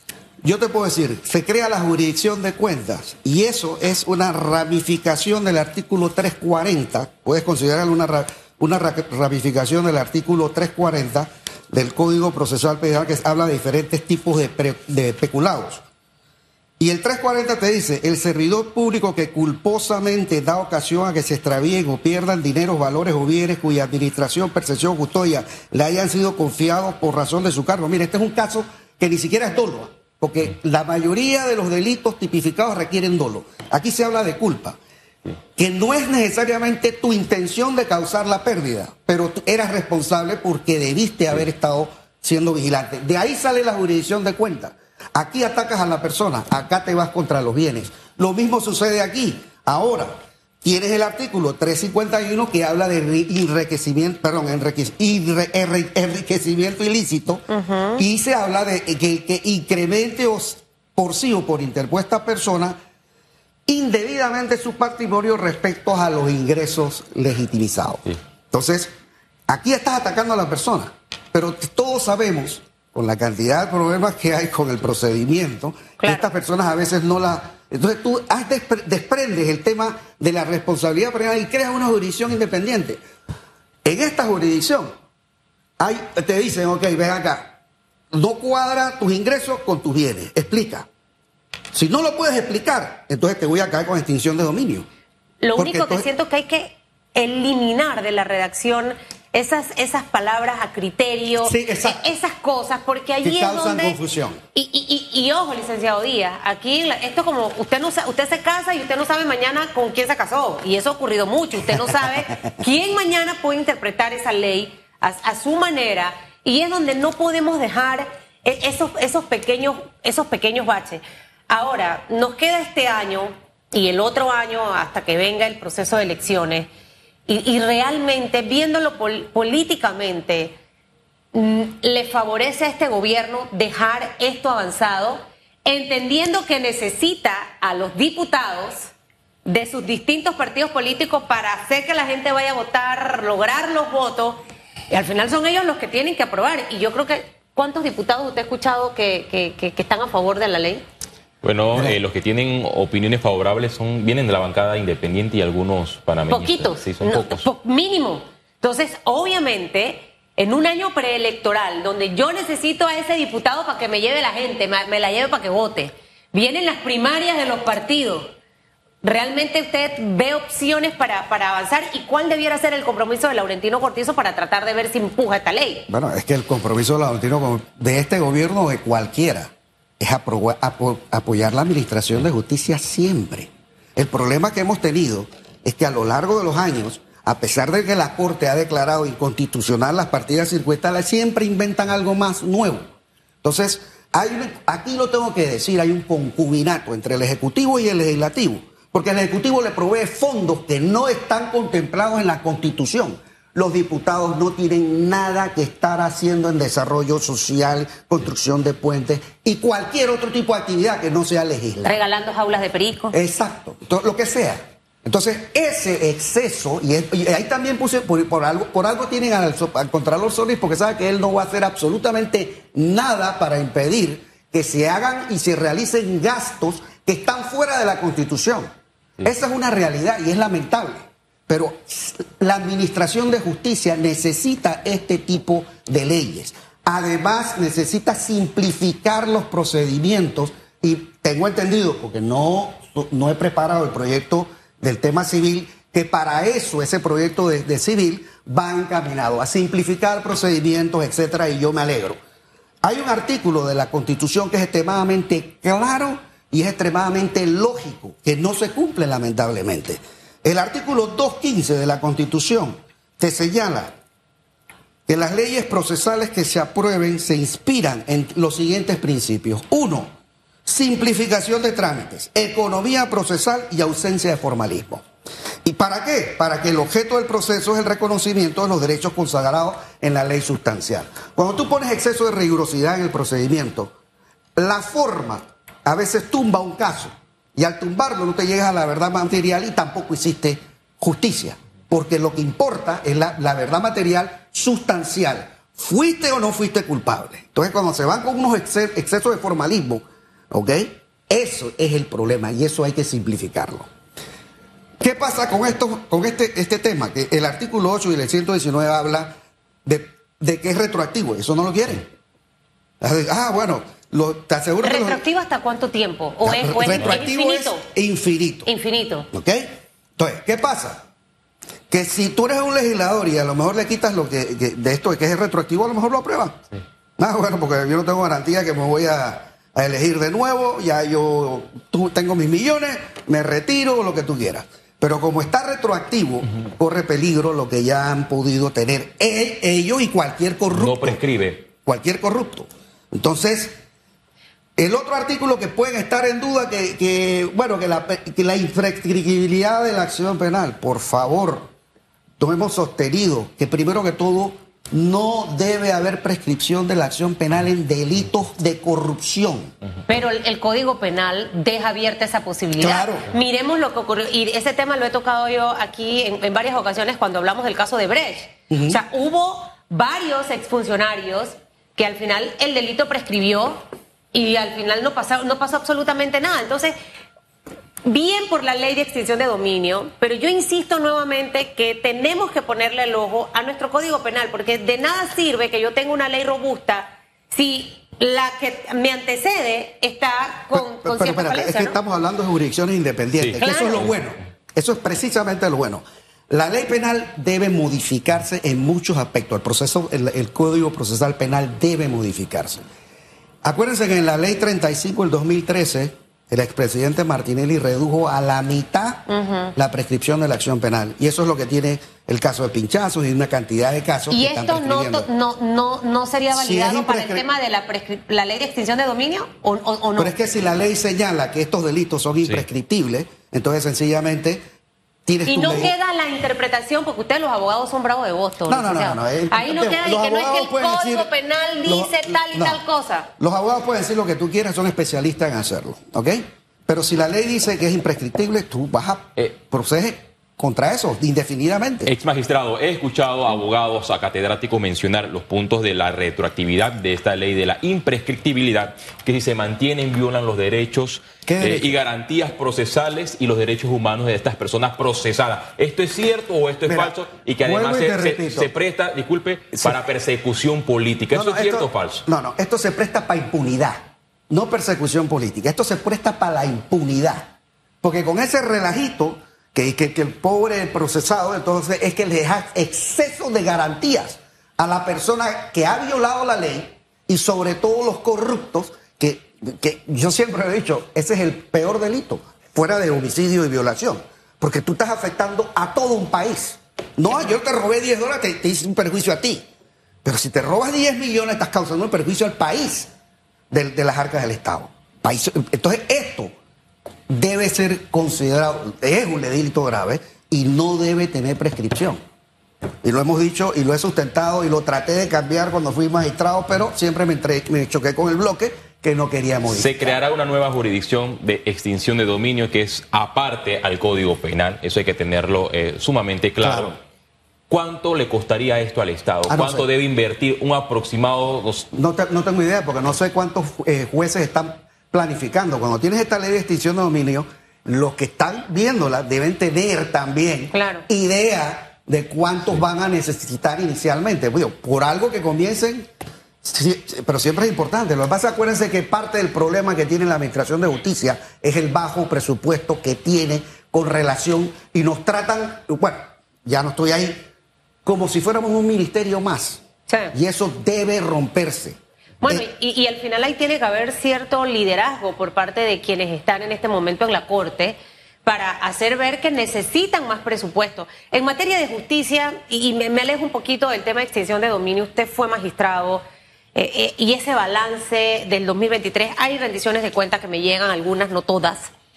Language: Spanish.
yo te puedo decir, se crea la jurisdicción de cuentas y eso es una ramificación del artículo 340, puedes considerarlo una, ramificación del artículo 340 del Código Procesal Penal que habla de diferentes tipos de, de peculados. Y el 340 te dice, el servidor público que culposamente da ocasión a que se extravíen o pierdan dinero, valores o bienes cuya administración, percepción o custodia le hayan sido confiados por razón de su cargo. Mire, este es un caso que ni siquiera es dolo. Porque la mayoría de los delitos tipificados requieren dolo. Aquí se habla de culpa, que no es necesariamente tu intención de causar la pérdida, pero tú eras responsable porque debiste haber estado siendo vigilante. De ahí sale la jurisdicción de cuenta. Aquí atacas a la persona, acá te vas contra los bienes. Lo mismo sucede aquí. Ahora, Tienes el artículo 351 que habla de enriquecimiento, perdón, enriquecimiento ilícito y se habla de que, que incremente por sí o por interpuesta persona indebidamente su patrimonio respecto a los ingresos legitimizados. Entonces, aquí estás atacando a la persona, pero todos sabemos, con la cantidad de problemas que hay con el procedimiento, que estas personas a veces no la entonces tú desprendes el tema de la responsabilidad penal y creas una jurisdicción independiente. En esta jurisdicción hay, te dicen, ok, ven acá, no cuadra tus ingresos con tus bienes, explica. Si no lo puedes explicar, entonces te voy a caer con extinción de dominio. Lo único que siento que hay que eliminar de la redacción esas, esas palabras a criterio, e, esas cosas, porque allí es donde... confusión. Y, y, y, ojo, licenciado Díaz, aquí esto como usted no usted se casa y usted no sabe mañana con quién se casó, y eso ha ocurrido mucho, usted no sabe quién mañana puede interpretar esa ley a, su manera, y es donde no podemos dejar e, esos, esos, pequeños, esos pequeños baches. Ahora, nos queda este año y el otro año hasta que venga el proceso de elecciones y, realmente viéndolo políticamente, mm, le favorece a este gobierno dejar esto avanzado, entendiendo que necesita a los diputados de sus distintos partidos políticos para hacer que la gente vaya a votar, lograr los votos, y al final son ellos los que tienen que aprobar. Y yo creo que, ¿cuántos diputados usted ha escuchado que, que están a favor de la ley? Bueno, eh, los que tienen opiniones favorables son vienen de la bancada independiente y algunos panameños. Poquitos. Sí, son pocos. mínimo. Entonces, obviamente, en un año preelectoral, donde yo necesito a ese diputado para que me lleve la gente, me la lleve para que vote, vienen las primarias de los partidos. ¿Realmente usted ve opciones para, para avanzar? ¿Y cuál debiera ser el compromiso de Laurentino Cortizo para tratar de ver si empuja esta ley? Bueno, es que el compromiso de Laurentino de este gobierno de cualquiera es apoyar la administración de justicia siempre. El problema que hemos tenido es que a lo largo de los años, a pesar de que la Corte ha declarado inconstitucional las partidas circunstanciales, siempre inventan algo más nuevo. Entonces, hay, aquí lo tengo que decir, hay un concubinato entre el Ejecutivo y el Legislativo, porque el Ejecutivo le provee fondos que no están contemplados en la Constitución los diputados no tienen nada que estar haciendo en desarrollo social, construcción de puentes y cualquier otro tipo de actividad que no sea legislativa. Regalando jaulas de perico. Exacto, lo que sea. Entonces, ese exceso, y, ahí también puse, por, algo, por algo tienen al, al Contralor Solís, porque sabe que él no va a hacer absolutamente nada para impedir que se hagan y se realicen gastos que están fuera de la Constitución. Esa es una realidad y es lamentable. Pero la Administración de Justicia necesita este tipo de leyes. Además, necesita simplificar los procedimientos y tengo entendido, porque no, no he preparado el proyecto del tema civil, que para eso ese proyecto de, civil va encaminado a simplificar procedimientos, etcétera, y yo me alegro. Hay un artículo de la Constitución que es extremadamente claro y es extremadamente lógico, que no se cumple lamentablemente. El artículo 215 de la Constitución te señala que las leyes procesales que se aprueben se inspiran en los siguientes principios. Uno, simplificación de trámites, economía procesal y ausencia de formalismo. ¿Y para qué? Para que el objeto del proceso es el reconocimiento de los derechos consagrados en la ley sustancial. Cuando tú pones exceso de rigurosidad en el procedimiento, la forma a veces tumba un caso y al tumbarlo no te llegas a la verdad material y tampoco hiciste justicia, porque lo que importa es la, la verdad material sustancial. ¿Fuiste o no fuiste culpable? Entonces cuando se van con unos exce- excesos de formalismo, ¿ok? Eso es el problema y eso hay que simplificarlo. ¿Qué pasa con, esto, con este, este tema? Que el artículo 8 y el 119 habla de, de que es retroactivo. Eso no lo quieren. Ah, bueno, lo, te aseguro que los- ¿Retroactivo hasta cuánto tiempo? ¿O es, o es- infinito? es infinito. Infinito. ¿Ok? Entonces, ¿qué pasa? Que si tú eres un legislador y a lo mejor le quitas lo que, que- de esto de que es retroactivo, a lo mejor lo aprueban. Ah, bueno, porque yo no tengo garantía que me voy a, a elegir de nuevo, ya yo tú, tengo mis millones, me retiro, lo que tú quieras. Pero como está retroactivo, corre peligro lo que ya han podido tener e- ellos y cualquier corrupto. No prescribe. Cualquier corrupto. Entonces, el otro artículo que pueden estar en duda, que, que, bueno, que la, que la de la acción penal, por favor, no hemos sostenido que primero que todo no debe haber prescripción de la acción penal en delitos de corrupción. Pero el, el Código Penal deja abierta esa posibilidad. Claro. Miremos lo que ocurrió. Y ese tema lo he tocado yo aquí en, en varias ocasiones cuando hablamos del caso de Brecht. O sea, hubo varios exfuncionarios que al final el delito prescribió y al final no pasó, no pasó absolutamente nada. Entonces, bien por la ley de extinción de dominio, pero yo insisto nuevamente que tenemos que ponerle el ojo a nuestro código penal, porque de nada sirve que yo tenga una ley robusta si la que me antecede está con, Pero- con pero, cierta espérate, es que ¿no? estamos hablando de jurisdicciones independientes, Sí. que eso es lo bueno. Eso es precisamente lo bueno. La ley penal debe modificarse en muchos aspectos. El proceso, el, el Código Procesal Penal debe modificarse. Acuérdense que en la ley 35 del 2013, el expresidente Martinelli redujo a la mitad la prescripción de la acción penal. Y eso es lo que tiene el caso de pinchazos y una cantidad de casos Y que están esto no, prescribiendo. to- no, no, no sería Si validado para el tema de la, ley de extinción de dominio o, o- o no. Pero es que si la ley señala que estos delitos son imprescriptibles, entonces sencillamente y no queda la interpretación, porque ustedes los abogados son bravos de Boston. No, no, no, no, no, el- Ahí no queda y que no es que el código decir- penal los- dice tal y no. tal cosa. Los abogados pueden decir lo que tú quieras, son especialistas en hacerlo, ¿ok? Pero si la ley dice que es imprescriptible, tú vas a Eh. proceder contra eso indefinidamente. Ex magistrado, he escuchado a abogados, a catedráticos mencionar los puntos de la retroactividad de esta ley, de la imprescriptibilidad, que si se mantienen violan los derechos ¿Qué eh, y garantías procesales y los derechos humanos de estas personas procesadas. ¿Esto es cierto o esto es Mira, falso? Y que además y se, se- repito. se presta, disculpe, Sí. para persecución política. No, ¿Eso no, es cierto o falso? No, no, esto se presta para impunidad, no persecución política. Esto se presta para la impunidad. Porque con ese relajito, que, que- que el pobre procesado, entonces, es que le deja exceso de garantías a la persona que ha violado la ley y sobre todo los corruptos, que, que yo siempre he dicho, ese es el peor delito, fuera de homicidio y violación. Porque tú estás afectando a todo un país. No, yo te robé 10 dólares, te, te hice un perjuicio a ti. Pero si te robas 10 millones, estás causando un perjuicio al país de, de las arcas del Estado. País- entonces, esto debe ser considerado, es un delito grave y no debe tener prescripción. Y lo hemos dicho y lo he sustentado y lo traté de cambiar cuando fui magistrado, pero siempre me, entre- me choqué con el bloque que no quería modificar. Se creará una nueva jurisdicción de extinción de dominio que es aparte al Código Penal. Eso hay que tenerlo eh, sumamente claro. Claro. ¿Cuánto le costaría esto al Estado? Ah, no ¿Cuánto sé. debe invertir un aproximado? dos- No, te- no tengo idea porque no sé cuántos eh, jueces están planificando. Cuando tienes esta ley de extinción de dominio, los que están viéndola deben tener también Claro. idea de cuántos van a necesitar inicialmente. Digo, por algo que comiencen, sí, sí, pero siempre es importante. Lo que pasa, acuérdense que parte del problema que tiene la Administración de Justicia es el bajo presupuesto que tiene con relación y nos tratan, bueno, ya no estoy ahí, como si fuéramos un ministerio más. Sí. Y eso debe romperse. Bueno, Eh, y, y al final ahí tiene que haber cierto liderazgo por parte de quienes están en este momento en la Corte para hacer ver que necesitan más presupuesto. En materia de justicia, y, y me, me alejo un poquito del tema de extinción de dominio, usted fue magistrado eh, eh, y ese balance del 2023, hay rendiciones de cuentas que me llegan, algunas, no todas.